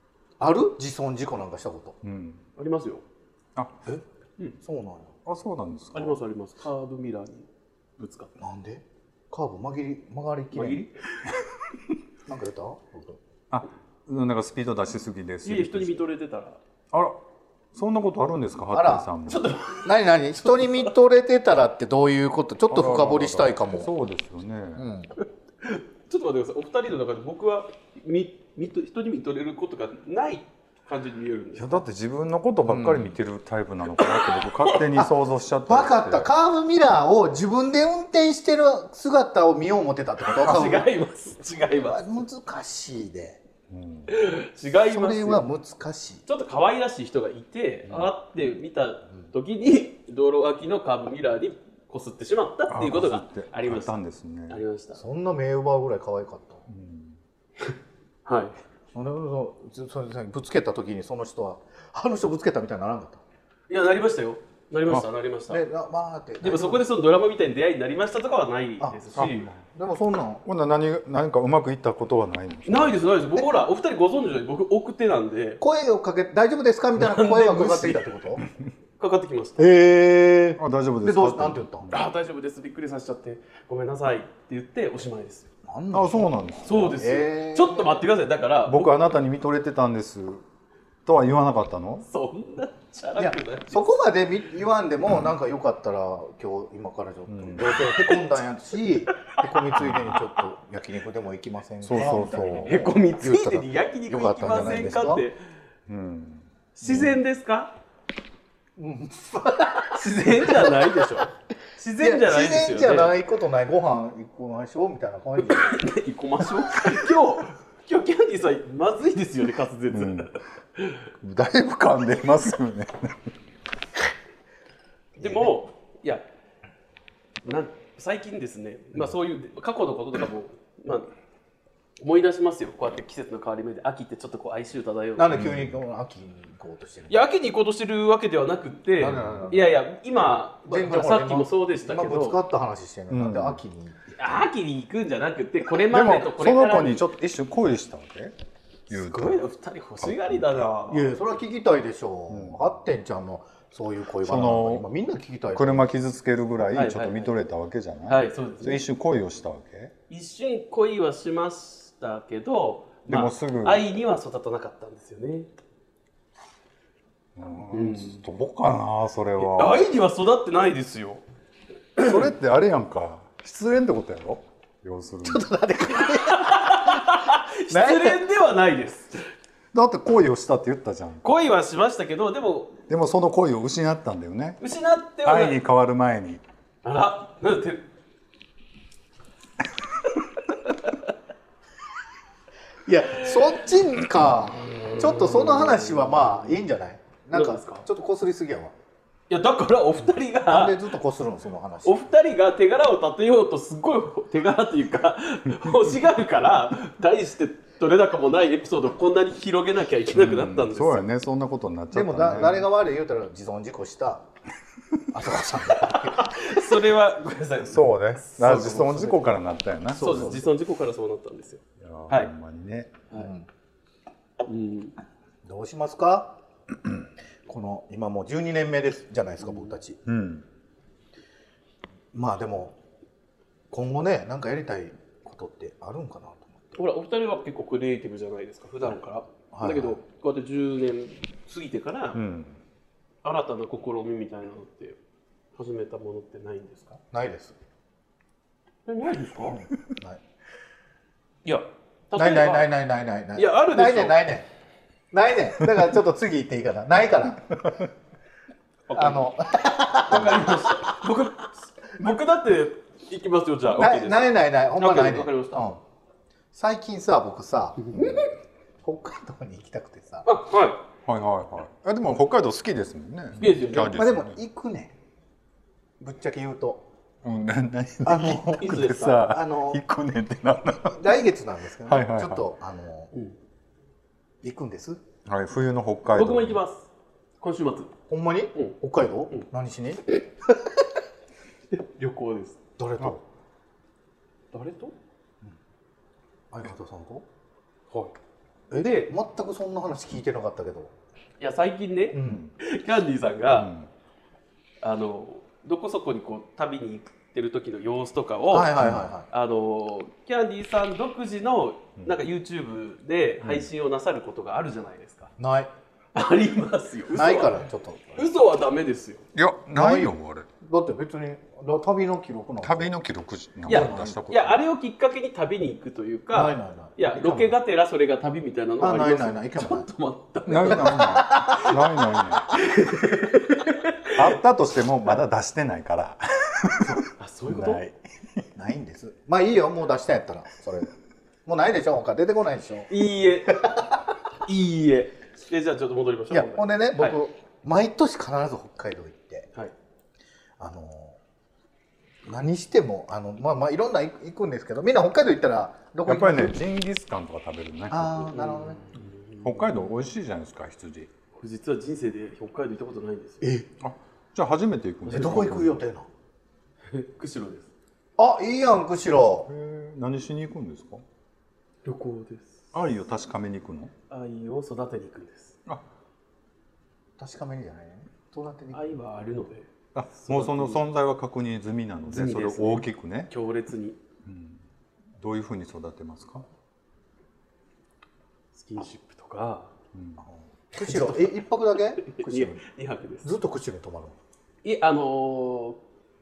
ある自損事故なんかしたこと。うん。ありますよ。あ、えそうなんや。あそうなんですかあ。りますあります。カーブミラーにぶつかった。なんでカーブ曲げり曲がりきれんなんか言った僕あ、なんかスピード出しすぎです。いえ、人に見とれてたら。あら、そんなことあるんですか、ハらッテンさんも。ちょっと何何人に見とれてたらってどういうことちょっと深掘りしたいかもそうですよね。ちょっと待ってください。お二人の中で僕はみみと人に見とれることがない感じに見えるんでいすや。だって自分のことばっかり見てるタイプなのかなって僕勝手に想像しちゃって。分 かったカーブミラーを自分で運転してる姿を見よう思ってたってことカーブミラ違います。違いまー難しいです。違いますそよ。れは難しいちょっと可愛らしい人がいて、あーって見た時に、道路脇のカーブミラーにこすってしまったっていうことがありましあた。ったんあですね。りました。そんな名馬ぐらい可愛かったはい。それそそれぶつけた時にその人はあの人ぶつけたみたいにならんかっいや、なりましたよ。なりました、なりましたた。でなまあってでもそこでそのドラマみたいに出会いになりましたとかはないですし。でもそんなんほんなら何何かうまくいったことはないの。ないです、ないです。僕ほら、お二人ご存知のように僕奥手なんで、声をかけ大丈夫ですかみたいな声がかかってきたってことかかってきました。へえあ、大丈夫でですか。どうしなんて言ったんあー大丈夫です、びっくりさせちゃって、ごめんなさいって言っておしまいです。なんあ、そうなんです。そうですよ、えーちょっと待ってください。だから、僕あなたに見とれてたんです。とは言わなかったの？そんなチャいラやくない。そこまでみ言わんでも、なんかよかったら今日今からちょっとどうせへこんだんやし、へこみついでにちょっと焼肉でも行きませんかそうそうそうみたいなへこみついてに焼肉行きませんかっよてうん。自然ですか、 自然じゃないでしょ自然じゃないですよね自然じゃないことないご飯行こましょうみたいな 感じ行こましょう今日今日キャンディーさんまずいですよね滑舌、だいぶ噛んでますよ ね。でもいやなん最近ですね、まあ、そういう過去のこととかも、まあ、思い出しますよこうやって季節の変わり目で秋ってちょっとこう哀愁漂うなんで急にこの秋に行こうとしてるのいや秋に行こうとしてるわけではなくてなんでなんでなんでいやいや今、まあ前回ほらさっきもそうでしたけど今ぶつかった話してるのなんで秋に秋に行くんじゃなくてこれでまでともこれそのから子にちょっと一瞬恋したわけ？言すうとごいな、二人欲しがりだな。いやいやそれは聞きたいでしょう、うんあってんちゃんのそういう恋バナその今みんな聞きたい車傷つけるぐはらいいちょっと見とれたわけじゃない、はい、そうですそれね一。瞬恋をしたわけ一瞬恋はしましたけど、でもまあすぐ愛には育たなかったんですよね。うんどうかなそれは愛には育ってないですよ。それってあれやんか失恋ってことやろ要するに 失恋ではないです。だって恋をしたって言ったじゃん恋はしましたけど、でもでもその恋を失ったんだよね失ってはな愛いに。変わる前にあら、なんて。いやそっちかちょっとその話はまあいいんじゃないなんどうかですかちょっとこすりすぎやわいや、だからお二人なんがで。ずっとこするのその話お二人が手柄を立てようとすごい手柄ってい うか欲しがるから大してどれだかもないエピソードをこんなに広げなきゃいけなくなったんですそうよ、やねそんなことになっちゃでった、ね、もだ誰が悪い言うたら自損事故した浅川さんがそれはごめんなさいそうそうねだから自損事故からなったよなです自損事故からそうなったんですよ、いやはいほんまにねうん、どうしますかこの今もう12年目ですじゃないですか僕たちうんまあでも今後ねなんかやりたいことってあるんかなと思ってほらお二人は結構クリエイティブじゃないですか普段から、はいだけどこうやって10年過ぎてから、うん新たな試みみたいなのって始めたものってないんですかないですえないですかないいやないないないいないないないないいやあるでしなょいねんないねんないねんだからちょっと次行っていい かなないからあのわかりました。僕、僕だって、行きますよ、じゃあ。な OK いですないないないほんまないねんわかりましたうん最近さ僕 さ北海道に行きたくてさあ、ははいはいはいあでも北海道好きですもんね好きですよねまあでも行くねんぶっちゃけ言うとうん、な何あの い。いつでですかさ、あの一個ねってなんなの来月なんですけどはいねはいはいちょっとあのうん行くんですはい、冬の北海道。僕も行きます。今週末。ほんまにん北海道うん何しに旅行です。誰と誰と相方さんとはえで全くそんな話聞いてなかったけどい。いや、最近ね、んキャンディーさんうが、ん。あの、どこそこにこう、旅に行ってる時の様子とかを、はいはいはいはいあの、キャンディーさん独自の、なんか YouTube で配信をなさることがあるじゃないですか。ない。ありますよ。嘘はないか。らちょっと。嘘はダメですよ。いや、ないよな、俺。だって別に旅の記録なんか旅の記録なんいやか出したこいとや、あれをきっかけに旅に行くというか、ないないない。いや、ロケがてらそれが旅みたいなのがあありなますいよないない。いけもない。ちょっと待った。 ないないない。ないないない。あったとしても、まだ出してないから。あ、そういうことない。ないんです。まあいいよもう出したんやったらそれ。 もうないでしょ他出てこないでしょ。いいえ。いいえ。え、じゃあちょっと戻りましょう。いやほ本ん題でね僕、はい毎年必ず北海道行ってはい。あのー何してもあのまあまあいろんな行く行くんですけどみんな北海道行ったらどこやっ行くぱりね、ジンギスカンとか食べるね。ああなるほどね。北海道美味しいじゃないですか、羊。僕実は人生で北海道行ったことないんですよ。えあ、じゃあ初めて行くんですえかどこ行く予定なの？釧路です。あいいやんくしろへ。え何しに行くんですか旅行です。愛を確かめに行くの愛を育てに行くんです。確かめにじゃないね。どうなってに行く愛はあるので、あ、もうその存在は確認済みなの済で、みそでれをすね大きくね、強烈にどういうふうに育てますかスキンシップとか、釧路え一泊だけ？釧路に。 2泊です。ずっと釧路に泊まるの。いえ、あの